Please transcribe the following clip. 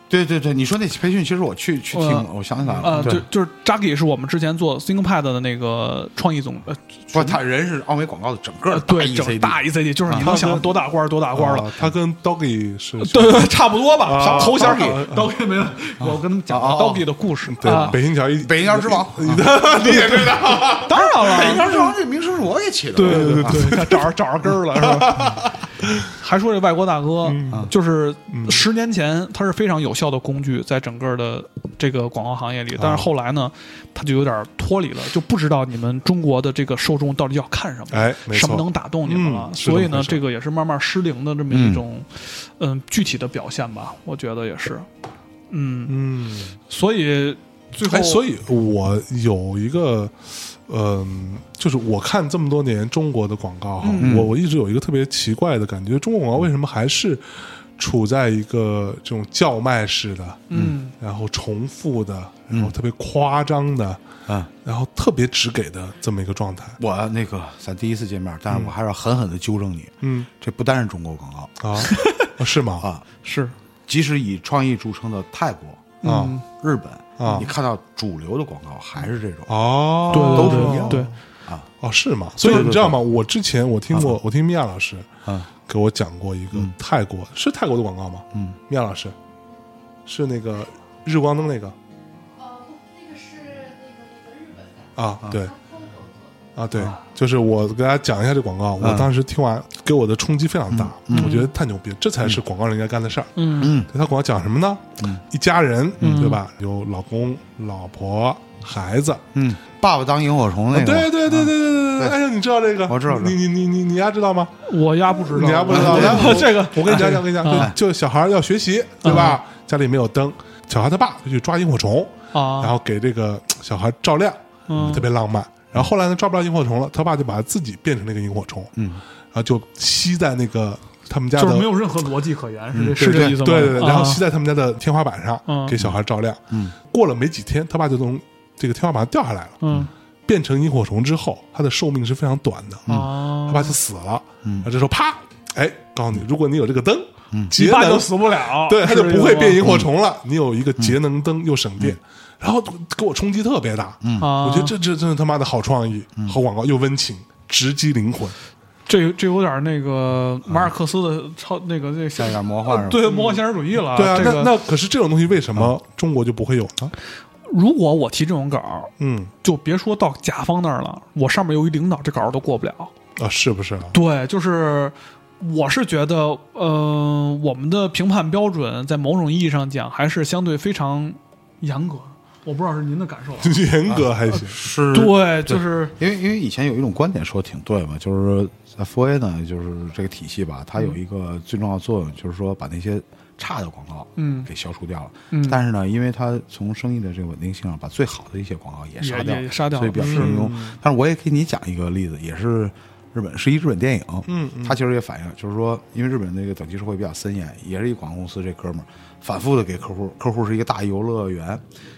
对对对，你说那培训，其实我去去听了，呃我想起来呃，了，就就是扎 a 是我们之前做 ThinkPad 的那个创意总，呃，不，他人是奥美广告的整个呃的对，大 E 整 ECD 大 ECD，就是你能想象多大官儿多大官儿了啊。他跟 Doggy 是对对，对 差不多吧。啊头衔啊给啊 Doggy 没了，我跟他们讲啊啊啊 Doggy 的故事啊对。北京桥一北京桥之王， 你也知道，嗯当北然了，京桥之王这名声是我给起的，对对对对，找着找着根儿了是吧？ 还说这外国大哥，嗯啊就是十年前他是非常有效的工具，在整个的这个广告行业里，但啊是后来呢，他就有点脱离了，就不知道你们中国的这个受众到底要看什么，哎没错什么能打动你们了。嗯是这么所以呢回，事这个也是慢慢失灵的这么一种，嗯，具体的表现吧，我觉得也是，嗯，嗯，所以最后，哎，所以我有一个，嗯，就是我看这么多年中国的广告哈，我我一直有一个特别奇怪的感觉，中国广告为什么还是处在一个这种叫卖式的，嗯，然后重复的，然后特别夸张的，啊，然后特别直给的这么一个状态？我那个咱第一次见面，但是我还是要狠狠的纠正你，嗯这不单是中国广告啊，啊是吗？啊，是，即使以创意著称的泰国、啊嗯，日本啊你看到主流的广告还是这种哦，对对都对是一样对，哦，是吗？所以对对你知道吗？我之前我听过，我听米娅老师啊，给我讲过一个泰国是泰国的广告吗？嗯，米娅老师是那个日光灯那个哦，不，那个是那个那个日本的，啊，对他 POGO 做的，啊，对，就是我给大家讲一下这广告，我当时听完给我的冲击非常大，我觉得太牛逼，这才是广告人应该干的事儿。嗯嗯，他广告讲什么呢？一家人，对吧？有老公、老婆、孩子。嗯，爸爸当萤火虫那个，啊对对对对对对对，哎呀，你知道这个？我知道你你你你你丫知道吗？我丫不知道，啊你丫不知 道？对来，我我这个我跟你讲讲，我跟你讲，哎就就小孩要学习，对吧？家里没有灯，小孩他爸就去抓萤火虫，啊，然后给这个小孩照亮，嗯特别浪漫。然后后来呢，抓不到萤火虫了，他爸就把自己变成那个萤火虫，嗯，然后就吸在那个他们家就是的没有任何逻辑可言，是这对是这对意思吗？对对对，然后啊吸在他们家的天花板上，嗯给小孩照亮。嗯，过了没几天，他爸就从这个天花板上掉下来了，嗯变成萤火虫之后，他的寿命是非常短的，他啊，爸就死了。嗯，这时候啪，哎，告诉你，如果你有这个灯，节嗯你爸就能死不了，对，它是就这不意会思变吗萤火虫了。嗯你有一个节能灯又省电，然后给我冲击特别大。嗯啊我觉得这这真是他妈的好创意，好广告又温情，直击灵魂。这这有点那个马尔克斯的超那个这像一点魔幻是吧？对魔幻现实主义了。对啊，这那个那可是这啊种东西为什么中国就不会有呢？如果我提这种稿，嗯就别说到甲方那儿了，我上面有一领导，这稿都过不了。啊，是不是 啊？对，就是我是觉得，呃，我们的评判标准在某种意义上讲还是相对非常严格的。我不知道是您的感受啊。严格还行，是对，就是因为因为以前有一种观点说挺对嘛，就是在 f a 呢，就是这个体系吧，它有嗯一个最重要的作用，就是说把那些差的广告嗯给消除掉了。嗯但是呢，因为它从生意的这个稳定性上，把最好的一些广告也杀掉也也杀掉了嗯所以比较平庸。但是我也给你讲一个例子，也是。日本是一日本电影，嗯，它其实也反映，就是说，因为日本那个等级社会比较森严，也是一广告公司这哥们儿反复的给客户，客户是一个大游乐园，